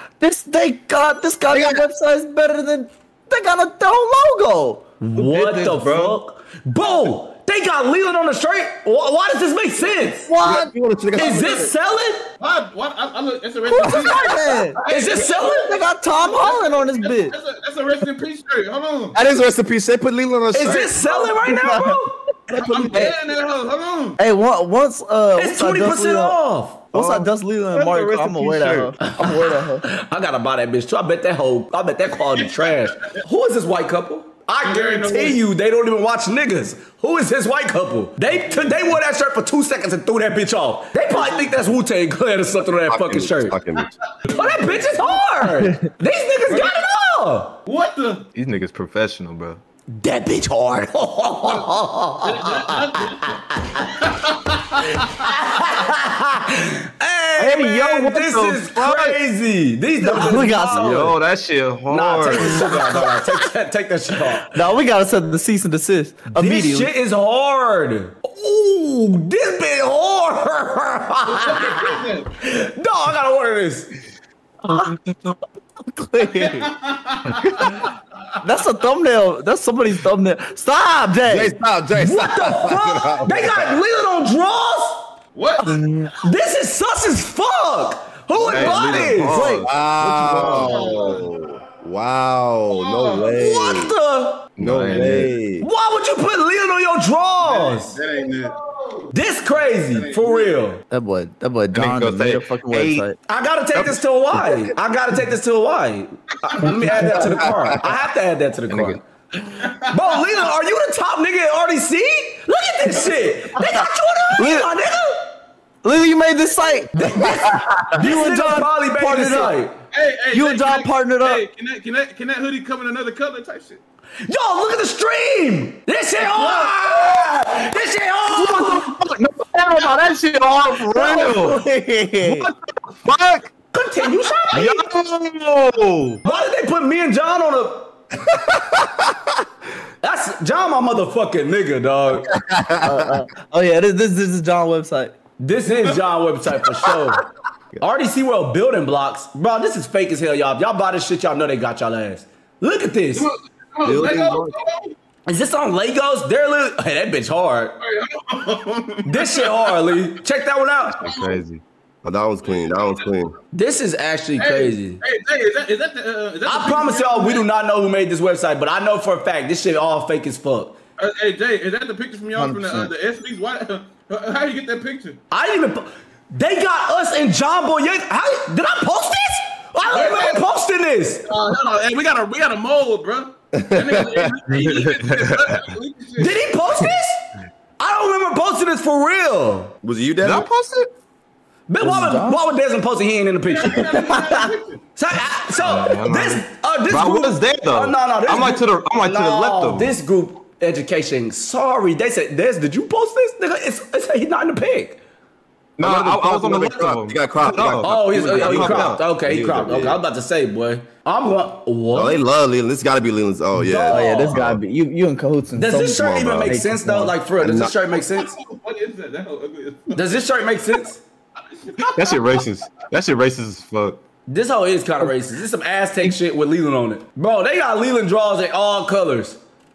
This they got this goddamn website's better than they got a dumb logo. What the fuck, bro? They got Leland on the straight. Why, why does this make sense? What? Is this selling? What? What? I, I look, it's a rest in this peace. Is this selling? They got Tom Holland on this bitch. That's a, that's a rest in peace shirt. Hold on. That is a recipe. They put Leland on the Is this selling right now, bro? I'm dead in that hoe. Hold on. Hey, one- once uh, It's once I twenty dust percent Leland- off. Once I dust Leland and That's a Mario, rest I'm gonna wear that. shirt. I'm gonna wear that. I gotta buy that bitch too. I bet that whole, I bet that quality trash. Who is this white couple? I guarantee you they don't even watch niggas. Who is this white couple? They took they wore that shirt for two seconds and threw that bitch off. They probably think that's Wu Tang Clan or something on that fucking shirt. Oh, that bitch is hard. These niggas got it all. What the? These niggas professional, bro. That bitch hard. hey, Hey, Hey, yo, what this the is fuck? crazy. These Nah, niggas we got some- Yo, that shit hard. Nah, take this shit off. Nah, take, that, take that shit off. No, we gotta send the cease and desist This shit is hard. Ooh, this bit hard. Dog, I gotta order this. Uh, That's a thumbnail. That's somebody's thumbnail. Stop, Jay. Jay, stop, Jay, What stop. the fuck? They got Leland on draws? What? This is sus as fuck. Who would Hey, buy this? Paul. Wow. Wow. No way. What the? No Man, way. Why would you put Leland on your drawers? That ain't it. This crazy, for real. That boy, that boy John go just made say, a fucking "Hey, website. I gotta take this to Hawaii. I gotta take this to Hawaii. Let me add that to the car. I have to add that to the car. Bro, Leland, are you the top nigga at RDC? Look at this shit. They got you on the hoodie, my nigga. Lily, you made this site. This you and nigga John probably made partnered this up. site. Hey, hey, You Jay, and John can that- partnered up. Hey, can that, can that can that hoodie come in another color type shit? Yo, look at the stream. This shit hard. This shit hard. No, hell no, that shit hard for real. Fuck. Continue, Sean. Yo. Why did they put me and John on a? That's John, my motherfucking nigga, dog. Oh yeah, this this, this is John website. This is John website for sure. RDC World building blocks, bro. This is fake as hell, y'all. If y'all buy this shit, y'all know they got y'all ass. Look at this. Is this on Legos? They're li- hey, that bitch hard. this shit hard, Lee. Check that one out. That's crazy. Oh, that one's clean. That one's clean. This is actually crazy. Hey, hey, is that is that the? Uh, is that I the promise y'all, we do not know who made this website, but I know for a fact this shit all fake as fuck. Uh, hey Jay, is that the picture from y'all from the uh, the SBs? Why? How you get that picture? I didn't even. They got us and John Boyega. How did I post this? I don't remember posting this. Uh, hold on, hey, we got a we got a mold, bro. Did he post this? I don't remember posting this for real. Was it you, Did I Devin? post it? But why would, why would Desmond post it? He ain't in the picture. so, I- so I'm this, uh, this But I group, was there, though. Oh, no, no, this I'm like group- to the- I'm like to the left of. This group education. Sorry, they said, Des, did you post this? Nigga, it's, it said he's not in the pic. No, I, I was on the left of him. You got cropped. You got Oh, he's, oh, he cropped cropped. Okay, he Yeah, cropped. yeah. Okay, I was about to say, boy. I'm going. Oh, what? Oh, they love Leland. This got to be Leland's. Oh yeah. Oh yeah, this gotta be you. You in cahoots. in Does some this shirt even bro. make sense though? Like for real, does this shirt make sense? What is that? That ugly Does this shirt make sense? That shit racist. That shit racist as fuck. This hoe is kind of racist. This is some Aztec shit with Leland on it. Bro, they got Leland draws in all colors.